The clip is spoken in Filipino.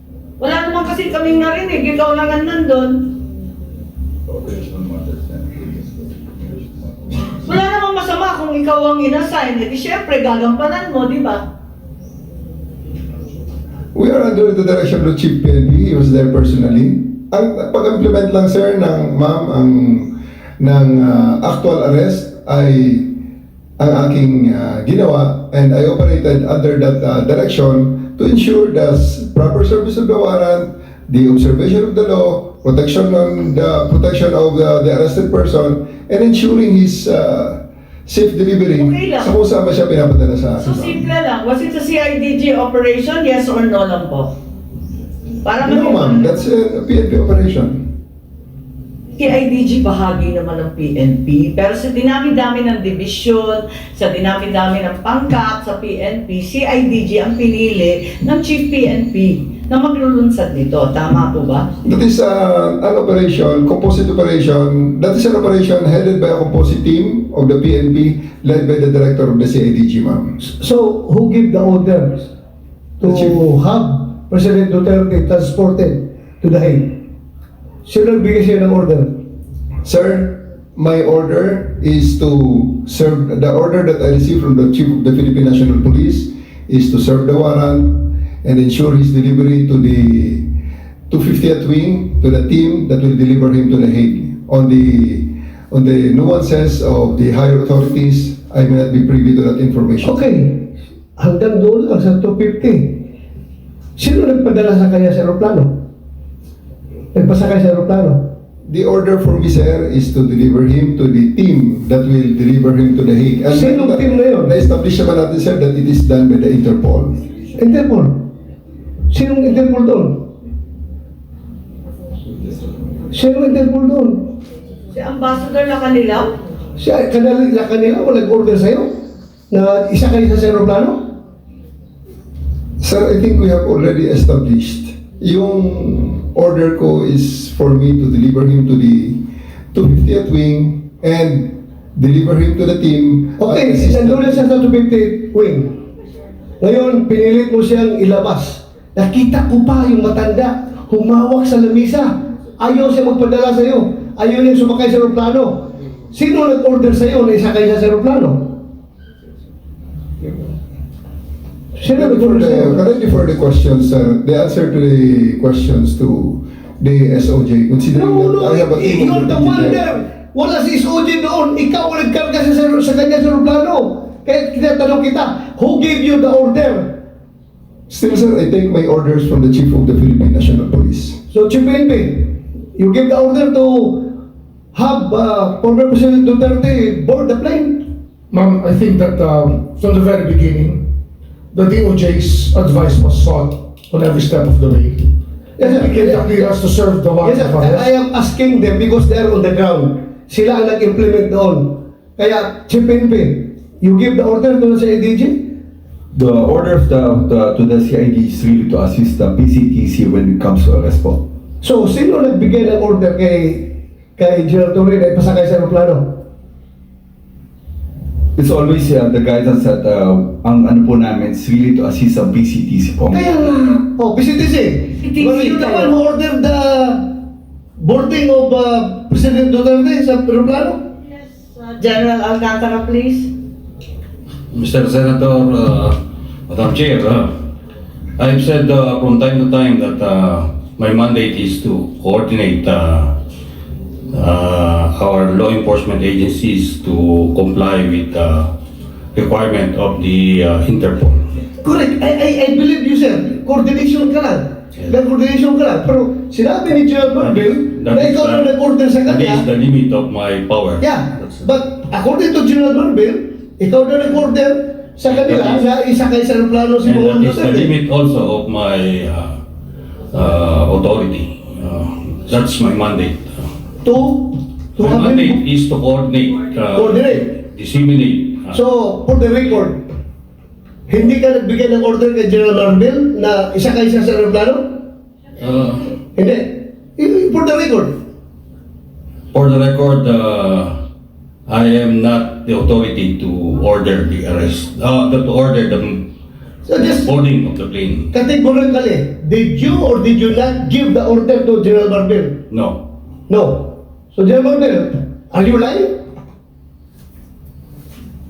Wala naman kasi kaming narinig. Ikaw lang ang nandun. Wala namang masama kung ikaw ang inassign. Eh, di syempre, gagampanan mo, di ba? We are under the direction of Chief PNP. He was there personally. Ang pag-implement lang sir ng ma'am ang ng uh, actual arrest ay ang aking uh, ginawa and I operated under that uh, direction to ensure the proper service of the warrant, the observation of the law, protection on the protection of the, the arrested person, and ensuring his uh, safe delivery Okay lang. sa kung saan ba siya pinapadala sa So, akin. ma'am. simple lang. Was it a CIDG operation? Yes or no lang po? Para No, ma'am. That's a PNP operation. PIDG bahagi naman ng PNP, pero sa dinami-dami ng division, sa dinami-dami ng pangkat sa PNP, CIDG ang pinili ng Chief PNP na maglulunsad nito. Tama po ba? That is uh, an operation, composite operation. That is an operation headed by a composite team of the PNP led by the director of the CIDG, ma'am. So, who give the orders to The chief. have President Duterte transported to the Hague? Sino nagbigay siya ng order? Sir, my order is to serve, the order that I received from the Chief of the Philippine National Police is to serve the warrant and ensure his delivery to the 250th wing, to the team that will deliver him to the Hague. On the, on the nuances of the higher authorities, I may not be privy to that information. Okay, hanggang doon lang sa 250. Sino nagpadala sa kanya sa aeroplano? Nagpasakay sa aeroplano? The order for me, sir, is to deliver him to the team that will deliver him to the Hague. And Sinong team na yun? Na-establish naman natin, sir, that it is done by the Interpol. Interpol. Sinong Interpol doon? Sinong Interpol doon? Si Ambassador Lacanilaw? Siya, kanila, kanila o nag-order sa'yo? Na isa kayo sa aeroplano? Sir, I think we have already established. Yung order ko is for me to deliver him to the 250th wing and deliver him to the team. Okay, nandun na siya sa 250 wing. Ngayon, pinilit mo siyang ilabas. Nakita ko pa yung matanda, humawak sa lamisa. Ayaw siya magpadala sa'yo. Ayaw niya sumakay sa aeroplano. Sino nag-order sa'yo na isakay siya sa aeroplano? Sino For the, currently for the questions, sir, the answer to the questions to the SOJ, considering No, no, that I have a team you're the one there. Wala si SOG doon. Ikaw ang nagkarga sa, sa kanya sa aeroplano. Kaya tinatanong kita, who gave you the order? Still, sir, I take my orders from the Chief of the Philippine National Police. So, Chief PNP, you give the order to have uh, former President Duterte board the plane. Ma'am, I think that um, from the very beginning, the DOJ's advice was sought on every step of the way. Yes, sir. And we gave the clearance to serve the Yes, sir. of I am asking them because they're on the ground. Sila ang nag-implement doon. Kaya, Chief PNP, you give the order to sa ADG? The order of the, the, to the CID is really to assist the PCTC when it comes to arrest po. So, sino nagbigay ng order kay kay General Torre na ipasakay sa aeroplano? It's always uh, the guidance that uh, ang ano po namin is really to assist ang PCTC po. Kaya nga, oh, PCTC. PCTC Were you the kayo. one who ordered the boarding of uh, President Duterte sa aeroplano? Yes. Uh, General Alcantara, please. Mr. Senator, uh, Madam Chair, uh, I've said uh, from time to time that uh, my mandate is to coordinate uh, uh, our law enforcement agencies to comply with the requirement of the uh, Interpol. Correct. I, I, I believe you, sir. Coordination ka lang. Yes. May coordination ka lang. Pero sinabi ni Marvin That na ikaw na nag-order sa That is kanya. the limit of my power. Yeah. But according to General Marvin, ikaw na nag-order sa kanila na isakay sa aeroplano si And Bongbong that is the limit also of my uh, uh, authority. Uh, That's my mandate. To, to him is to coordinate, uh, coordinate. disseminate. uh, So, for the record, hindi ka nagbigay ng order kay General Marvin na isakay siya sa aeroplano? uh, Hindi. I- For the record. For the record, uh, I am not the authority to order the arrest, uh, to order the So just boarding of the plane. categorically, did you or did you not give the order to General Marvin? No. No. So General Marvin, are you lying?